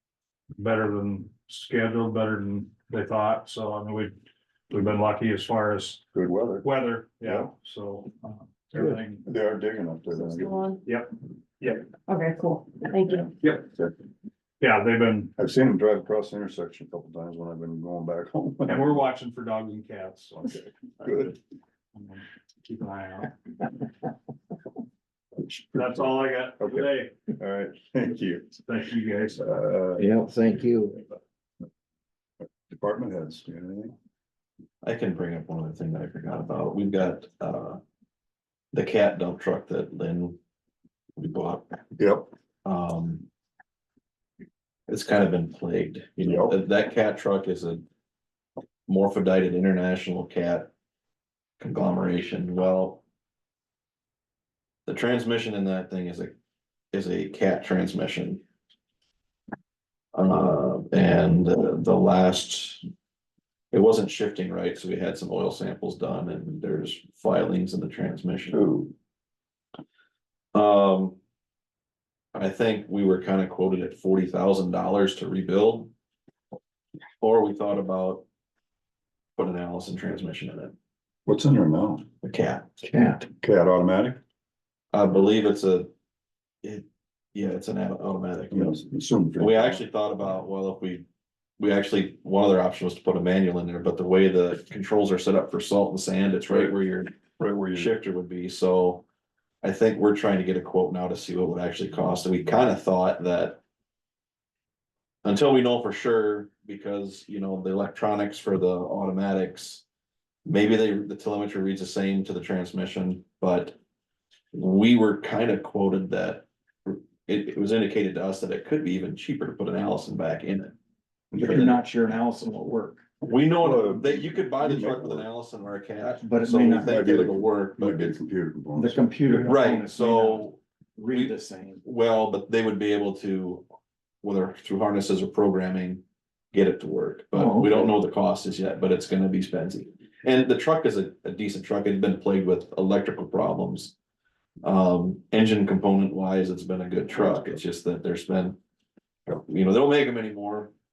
Better than scheduled, better than they thought, so I mean, we, we've been lucky as far as Good weather. weather, yeah, so. uh, Everything, They are digging up there. Go on. Yep, yep. Okay, cool, thank you. yeah, they've been, I've seen them drive across the intersection a couple times when I've been going back home. and we're watching for dogs and cats, so. Good. I'm gonna Keep an eye out, that's all I got for today, All right, thank you. thank you guys. Uh, Yeah, thank you. department heads, do you have anything? I can bring up one other thing that I forgot about. We've got, uh. The cat dump truck that Lynn. We bought, Yep, um. It's kind of been plagued, you know, that, that cat truck is a. Morphodited international cat. Conglomeration, well. The transmission in that thing is a, is a cat transmission. Uh, and uh, the last it wasn't shifting right, so we had some oil samples done and there's filings in the transmission. two, Um. I think we were kind of quoted at forty thousand dollars to rebuild. Or we thought about. Put an Allison transmission in it, what's in there now? a cat. Cat. Cat automatic, I believe it's a. It, yeah, it's an auto- automatic. I mean, it's assumed. We actually thought about, well, if we, we actually, one other option was to put a manual in there, but the way the controls are set up for salt and sand, it's right where your Right where you. shifter would be, so. I think we're trying to get a quote now to see what it would actually cost, and we kind of thought that. Until we know for sure, because, you know, the electronics for the automatics. Maybe they, the telemetry reads the same to the transmission, but. We were kind of quoted that. It, it was indicated to us that it could be even cheaper to put an Allison back in it. You're not sure an Allison will work, We know that you could buy the truck with an Allison or a cat, but it so may we not, think it'll work, Might but be a it's, computer the components. computer. components may right, not so. Read the same. Well, but they would be able to, whether through harnesses or programming, get it to work, but Oh, we don't okay. know what the cost is yet, but it's gonna be expensive. And the truck is a, a decent truck, it's been plagued with electrical problems. Um, engine component wise, it's been a good truck, it's just that there's been, you know, they don't make them anymore.